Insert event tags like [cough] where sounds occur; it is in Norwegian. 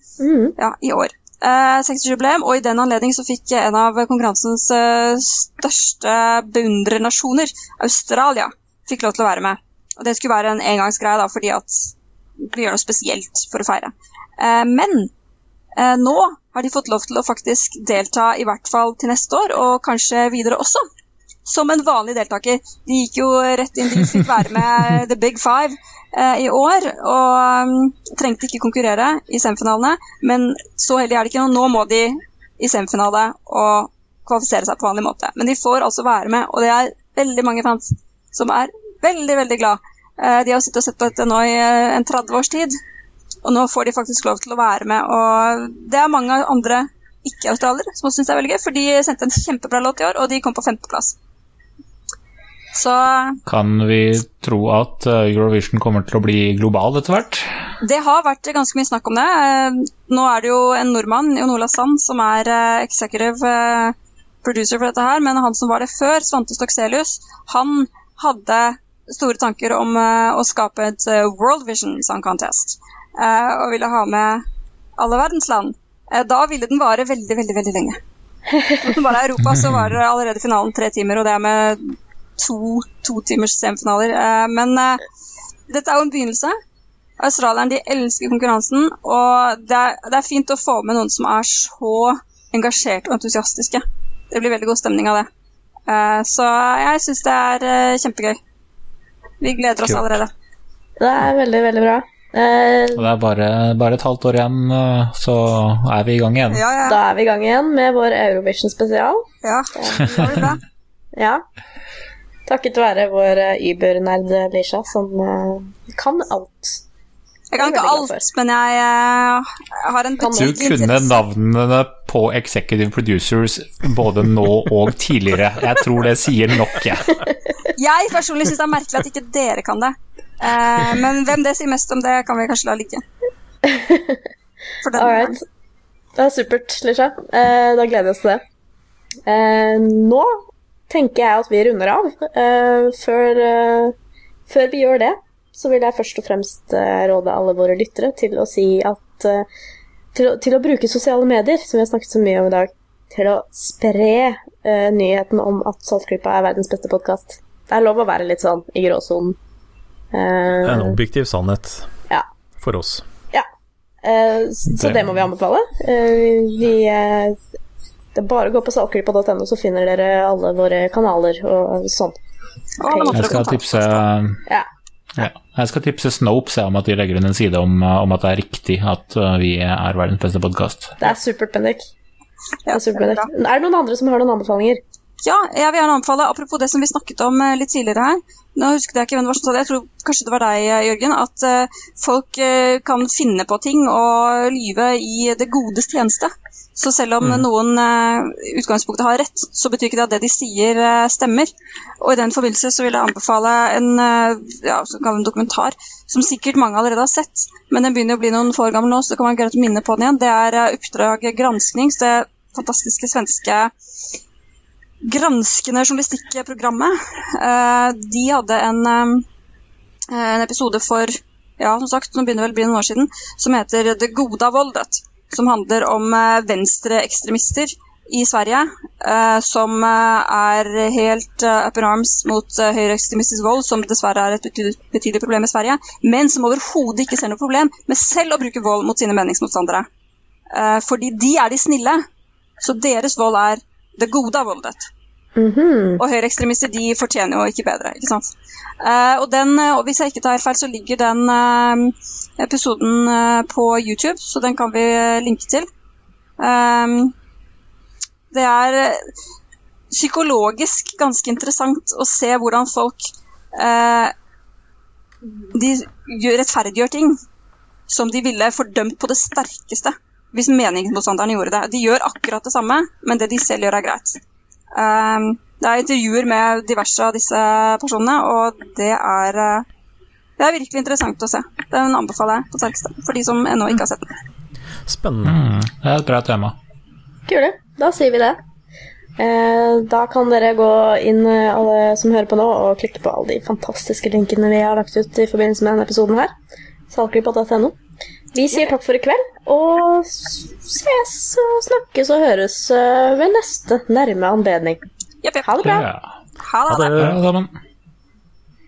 Mm. Ja, i år. Eh, 60-årsjubileum, og i den anledning så fikk en av konkurransens eh, største beundrernasjoner, Australia, fikk lov til å være med. Og det skulle være en engangsgreie, da, fordi at vi gjør noe spesielt for å feire. Eh, men eh, nå har de fått lov til å faktisk delta i hvert fall til neste år, og kanskje videre også. Som en vanlig deltaker. De gikk jo rett inn, de fikk være med The Big Five eh, i år, og um, trengte ikke konkurrere i semifinalene. Men så heldig er det ikke nå. Nå må de i semifinale og kvalifisere seg på vanlig måte. Men de får altså være med, og det er veldig mange fans som er veldig, veldig glad. Eh, de har sittet og sett på dette nå i eh, en 30 års tid, og nå får de faktisk lov til å være med. Og det er mange andre ikke-australiere som også syns det er veldig gøy, for de sendte en kjempebra låt i år, og de kom på femteplass. Så Kan vi tro at eh, Eurovision kommer til å bli global etter hvert? Det har vært ganske mye snakk om det. Nå er det jo en nordmann, Jon Olav Sand, som er executive producer for dette her, men han som var det før, Svante Stokselius, han hadde store tanker om eh, å skape et eh, World Vision Song Contest, eh, og ville ha med alle verdens land. Da ville den vare veldig, veldig, veldig lenge. Hvis [laughs] den bare er Europa, så var det allerede finalen tre timer, og det er med to, to timers semifinaler. Men dette er jo en begynnelse. Australierne de elsker konkurransen, og det er, det er fint å få med noen som er så engasjerte og entusiastiske. Det blir veldig god stemning av det. Så jeg syns det er kjempegøy. Vi gleder oss Kult. allerede. Det er veldig, veldig bra. Eh, Og det er bare, bare et halvt år igjen, eh, så er vi i gang igjen. Ja, ja. da er vi i gang igjen med vår Eurovision spesial. ja. Det blir bra. [laughs] Ja. Takket være vår eh, Uber-nerd Lisha, som eh, kan alt. Jeg kan ikke jeg alt, men jeg eh, har en Kan Du kunne navnene på executive producers både nå og tidligere. Jeg tror det sier nok, jeg. Jeg personlig syns det er merkelig at ikke dere kan det. Eh, men hvem det sier mest om det, kan vi kanskje la ligge. For den All. Det er supert, Lisha. Eh, da gleder vi oss til det. Eh, nå tenker jeg at vi runder av. Eh, før, før vi gjør det, så vil jeg først og fremst eh, råde alle våre lyttere til å si at eh, til, å, til å bruke sosiale medier, som vi har snakket så mye om i dag, til å spre uh, nyheten om at Saltklypa er verdens beste podkast. Det er lov å være litt sånn i gråsonen. Uh, En objektiv sannhet Ja. for oss. Eh, så Det- det må vi anbefale. Eh, vi, det er bare å gå på saltklypa.no, så finner dere alle våre kanaler og sånn. Jeg skal tipse Ja. Ja. Jeg skal tipse Snopes om at de legger inn en side om, eh, om at det er riktig at eh, vi er verdens beste podkast. Det er supert, Bendik. Det er, supert, det er Bendik. er det noen andre som har noen anbefalinger? Ja, jeg vil gjerne anbefale, apropos det som vi snakket om eh, litt tidligere her. Nå husket jeg ikke hvem det var som sa det, jeg tror kanskje det var deg, Jørgen. At folk kan finne på ting og lyve i det godes tjeneste. Så selv om noen eh, i utgangspunktet har rett, så betyr ikke det at det de sier, uh, stemmer. Og i den forbindelse så vil jeg anbefale en, uh, ja, så en dokumentar som sikkert mange allerede har sett, men den begynner å bli noen få år gammel nå, så det kan være greit å minne på den igjen. Det er eh, Oppdrag granskning, det fantastiske svenske granskende journalistikkprogrammet. Eh, de hadde en, eh, en episode for ja, som sagt, nå begynner vel å bli noen år siden, som heter Det gode av voldet. Som handler om eh, venstreekstremister i Sverige eh, som eh, er helt up in arms mot høyreekstremistisk vold, som dessverre er et betydelig, problem i Sverige, men som overhodet ikke ser noe problem med selv å bruke vold mot sine meningsmotstandere. Fordi de er de snille, så deres vold er det gode av voldet. Mhm. Og høyreekstremister de fortjener jo ikke bedre. ikke sant? Uh, og, den, eh, og hvis jeg ikke tar helt feil, så ligger den uh, episoden uh, på YouTube, så den kan vi linke til. Um, det er psykologisk ganske interessant å se hvordan folk De gjør, rettferdiggjør ting som de ville fordømt på det sterkeste hvis meningsmotstanderen gjorde det. De gjør akkurat det samme, men det de selv gjør, er greit. Um, det er intervjuer med diverse av disse personene, og det er, uh, det er virkelig interessant å se. Den anbefaler jeg på sterkeste, for de som ennå ikke har sett den. Spennende. Mm, det er et bra tema. Kule. Da sier vi det. Eh, da kan dere gå inn, eh, alle som hører på nå, og klikke på alle de fantastiske linkene vi har lagt ut i forbindelse med denne episoden her. Saltklypa.no. Vi sier takk for i kveld, og ses og snakkes og høres eh, ved neste nærme anledning. Ha det bra. Ha det. Ha det.